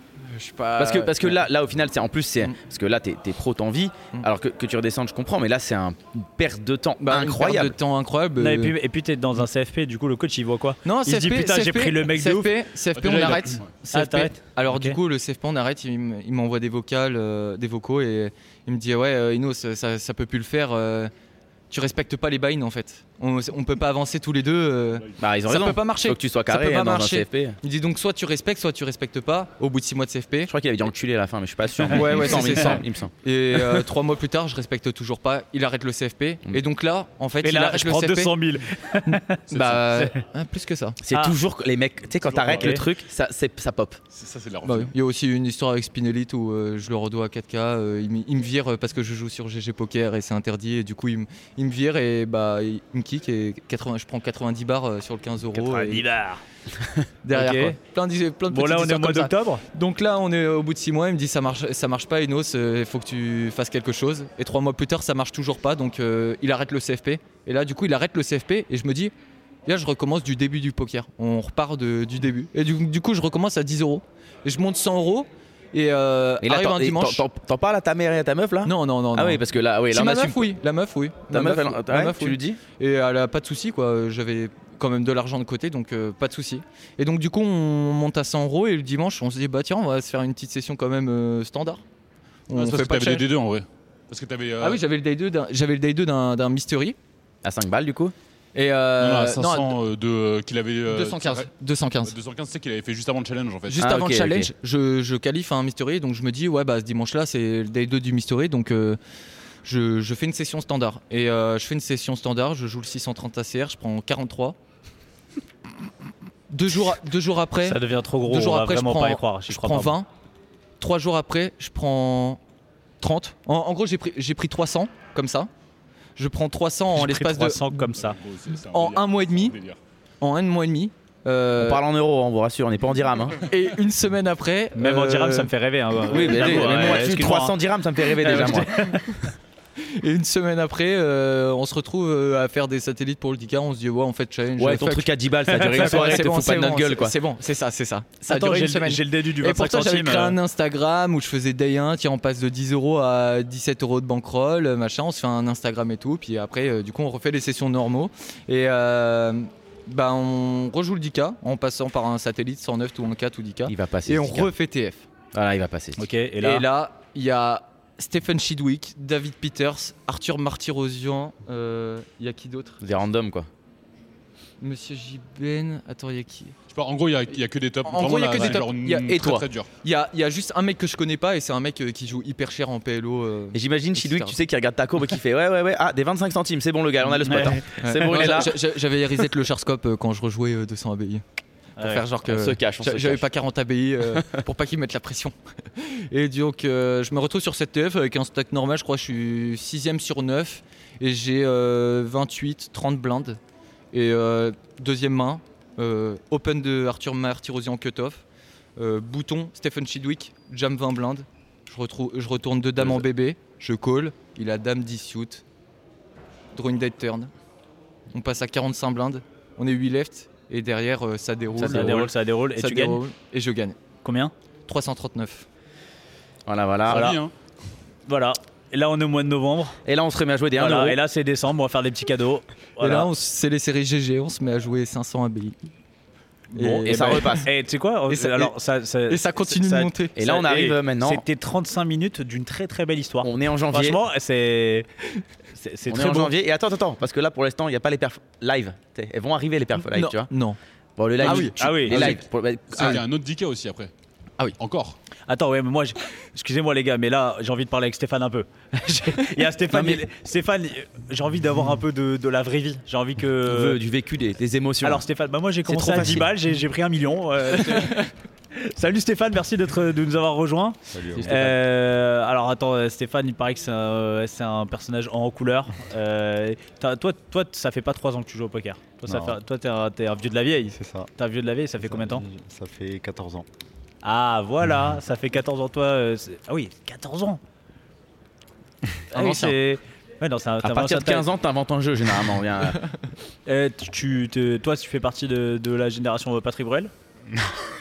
Je suis pas. Parce que, parce que là, là, au final, c'est en plus, c'est Mm. parce que là, t'es t'es pro, t'en vie Mm. Alors que, que tu redescendes, je comprends, mais là, c'est un- une perte de temps Bah, une perte incroyable. De temps incroyable. euh, Non, et puis et puis t'es dans un CFP, du coup le coach il voit quoi Non, Il se dit, CFP, putain, j'ai CFP, pris le mec de CFP, CFP, Déjà, on il a- arrête. ouais. CFP. Ah t'arrêtes Alors Ok. du coup, le CFP, on arrête. Il, m- il m'envoie des vocales, euh, des vocaux, et il me dit ouais, euh, Ino, ça, ça, ça peut plus le faire. euh, tu respectes pas les buy-in en fait. On, on peut pas avancer tous les deux. euh, Bah, ils ont ça raison. peut pas marcher. Faut que tu sois Ça peut carré pas hein, dans un marcher. CFP. Il dit donc soit tu respectes, soit tu respectes pas. Au bout de 6 mois de CFP. Je crois qu'il avait dit enculé à la fin, mais je suis pas sûr. Ouais, il me ouais, semble, c'est il me ça. semble, il me semble. Et euh, trois mois plus tard, je respecte toujours pas. Il arrête le CFP. Mm. Et donc là, en fait, Et il là arrête je le prends CFP. 200 000 bah, hein, plus que ça. C'est Ah. toujours les mecs, tu sais, quand Toujours t'arrêtes pas, le ouais. truc, ça, c'est- ça pop. C'est ça, c'est de la Bah oui. renflée. Il y a aussi une histoire avec Spinelli où euh, je le redois à 4K. euh, il, me- il me vire euh, parce que je joue sur GG Poker et c'est interdit. Et du coup, il me, il me vire et bah, il il me kick. Et 80, je prends 90 bars euh, sur le 15 euros. et bars Derrière. Ok. quoi. Plein, de, plein de Bon petites là on est au histoires mois comme ça. d'octobre Donc là, on est au bout de 6 mois. Il me dit ça marche, ça marche pas, Inos. Il faut que tu fasses quelque chose. Et 3 mois plus tard, ça marche toujours pas. Donc euh, il arrête le CFP. Et là, du coup, il arrête le CFP. Et je me dis, là, je recommence du début du poker. On repart de- du début. Et du, du coup, je recommence à 10 euros. Et je monte 100 euros. Et, euh, Et là, arrive t'en- un et dimanche. t'en- t'en- t'en parles à ta mère et à ta meuf là Non, non, non. Ah non. oui, parce que là, oui, Si, là, on ma assume. meuf, oui. La meuf, oui. Ta Ma meuf, elle- oui. ouais, Ma meuf, tu oui. lui dis Et elle a pas de souci quoi. Euh, J'avais quand même de l'argent de côté, donc euh, pas de souci. Et donc du coup, on monte à 100 euros et le dimanche, on se dit bah tiens, on va se faire une petite session quand même euh, standard. On Ouais, Ah, ça, fait c'est pas que de t'avais challenge. les deux en vrai. Parce que t'avais. euh, Ah oui, j'avais le day 2 d'un- j'avais le day 2 d'un d'un mystery. À 5 balles du coup Et euh, non, non, à non, 500 euh, de euh, qu'il avait. euh, 215, 215. 215, c'est qu'il avait fait juste avant le challenge en fait. Juste Ah, avant ok, le challenge, je, je qualifie un mystery, donc je me dis, ouais, bah ce dimanche-là, c'est le day 2 du mystery, donc euh, je, je fais une session standard. Et euh, je fais une session standard, je joue le 630 ACR, je prends 43. deux, jours, deux jours après, Ça devient trop gros deux jours on va après, je vraiment prends, pas y croire j'y je crois prends pas. 20. Trois jours après, je prends 30. En, en gros, j'ai pris, j'ai pris 300 comme ça. Je prends 300 en J'ai pris l'espace de. 300 comme ça. gros, c'est- c'est En délire. un mois et demi. C'est délire. En un mois et demi. euh, On parle en euros, on vous rassure, on n'est pas en dirhams. hein. et une semaine après. Même en euh, dirham, ça me fait rêver. hein. Oui, mais, J'avoue, mais ouais, moi, tu- excuse-moi, hein. 300 dirhams, ça me fait rêver Ah, déjà, ouais, moi. Et une semaine après, euh, on se retrouve euh, à faire des satellites pour le Dika. On se dit, ouais, en fait, challenge. Ouais, euh, ton fuck. truc à 10 balles, ça a duré Ouais, une soirée, c'est te bon, fous pas c'est de notre bon, gueule, c'est- quoi. C'est bon, c'est ça, c'est ça. Ça a Attends, duré j'ai une le- semaine. j'ai le déduit du Et 25 pourtant, j'avais centimes. créé euh, un Instagram où je faisais day 1, tiens, on passe de 10 euros à 17 euros de bankroll, euh, machin, on se fait un Instagram et tout. Puis après, euh, du coup, on refait les sessions normaux. Et euh, bah, on rejoue le 10K en passant par un satellite 109 ou 104 ou 10K. Il va passer. Et ce on sticker. refait TF. Voilà, il va passer. ce Ok, sticker. et là, Et là, il y a Stephen Chidwick, David Peters, Arthur Martirosian, euh, il y a qui d'autre Des random, quoi. Monsieur Jiben, attends, il y a qui Je sais pas, en gros, il n'y a, que des tops. En gros, il y a Vraiment, que là, des c'est tops. genre Il y a- et très, toi. très dur. Il y a, il y a juste un mec que je connais pas et c'est un mec euh, qui joue hyper cher en PLO. euh. Et j'imagine Etc. Chidwick, tu sais, qui regarde ta courbe et qui fait Ouais, ouais, ouais, ah, des 25 centimes, c'est bon, le gars, on a le spot. Ouais. hein. C'est bon, Moi, il est là. j'a- j'a- J'avais reset le Charscope euh, quand je rejouais euh, 200 ABI. Pour Ouais. faire genre que. On se cache, on se j'a- J'avais cache. pas 40 ABI euh, pour pas qu'ils mettent la pression. Et donc, euh, je me retrouve sur cette TF avec un stack normal, je crois, que je suis 6ème sur 9 et j'ai euh, 28, 30 blindes. Et euh, deuxième main, euh, open de Arthur Martirosian cutoff, euh, bouton Stephen Chidwick, jam 20 blindes. Je, retrouve, je retourne deux dames en bébé, je call, il a dame 10 suit, drawing dead turn. On passe à 45 blindes, on est 8 left et derrière euh, ça déroule. ça, ça déroule, ça déroule, et ça tu gagnes déroule, Et je gagne. combien 339. Voilà, voilà. Ravi, voilà. hein. Voilà. Et là, on est au mois de novembre. Et là, on se remet à jouer des 1 Voilà, euro. Et là, c'est décembre, on va faire des petits cadeaux. Voilà. Et là, on s- c'est les séries GG, on se met à jouer 500 ABI. Bon, et, ça ben- repasse. Et tu sais quoi Et ça- Alors, ça, ça, Et ça continue ça- de monter. Et là, on ça- arrive et euh, maintenant. C'était 35 minutes d'une très très belle histoire. On est en janvier. Franchement, c'est. C'est c'est On est très en beau. janvier. Et attends, attends, attends, parce que là, pour l'instant, il n'y a pas les perfs live. T'sais, Elles vont arriver, les perfs live, non, tu vois. non. Bon, le live. Ah oui, tu- ah oui. Les Ah oui. lives. pour- bah, Ça, Il y a un autre 10K aussi après. Ah oui. Encore. Attends, ouais, mais moi, je- excusez-moi les gars, mais là, j'ai envie de parler avec Stéphane un peu. J'ai- Il y a Stéphane, Non, il- Stéphane, j'ai envie d'avoir un peu de, de la vraie vie. J'ai envie on que. veut du vécu, des, des émotions. Alors Stéphane, bah moi j'ai commencé à trop 10 facile. balles, j'ai j'ai pris un million. euh, c'est- Salut Stéphane, merci d'être de nous avoir rejoints. Euh, alors attends, euh, Stéphane, il paraît que c'est un, euh, c'est un personnage en couleur. Euh, t'as- toi, toi, ça fait pas 3 ans que tu joues au poker. Toi, ça Non. fait- toi, t'es un, t'es un vieux de la vieille. C'est ça. T'es un vieux de la vieille, ça fait combien de temps Ça fait 14 ans. Ah voilà, ça fait 14 ans toi. euh, c'est- ah oui, 14 ans. Ah Un oui, ancien. c'est- Ouais, non, c'est un- t'as à un ancien partir de 15 ans, t'inventes un jeu, généralement. Bien, euh, Euh, tu, tu- toi, tu fais partie de, de la génération euh, Patrick Bruel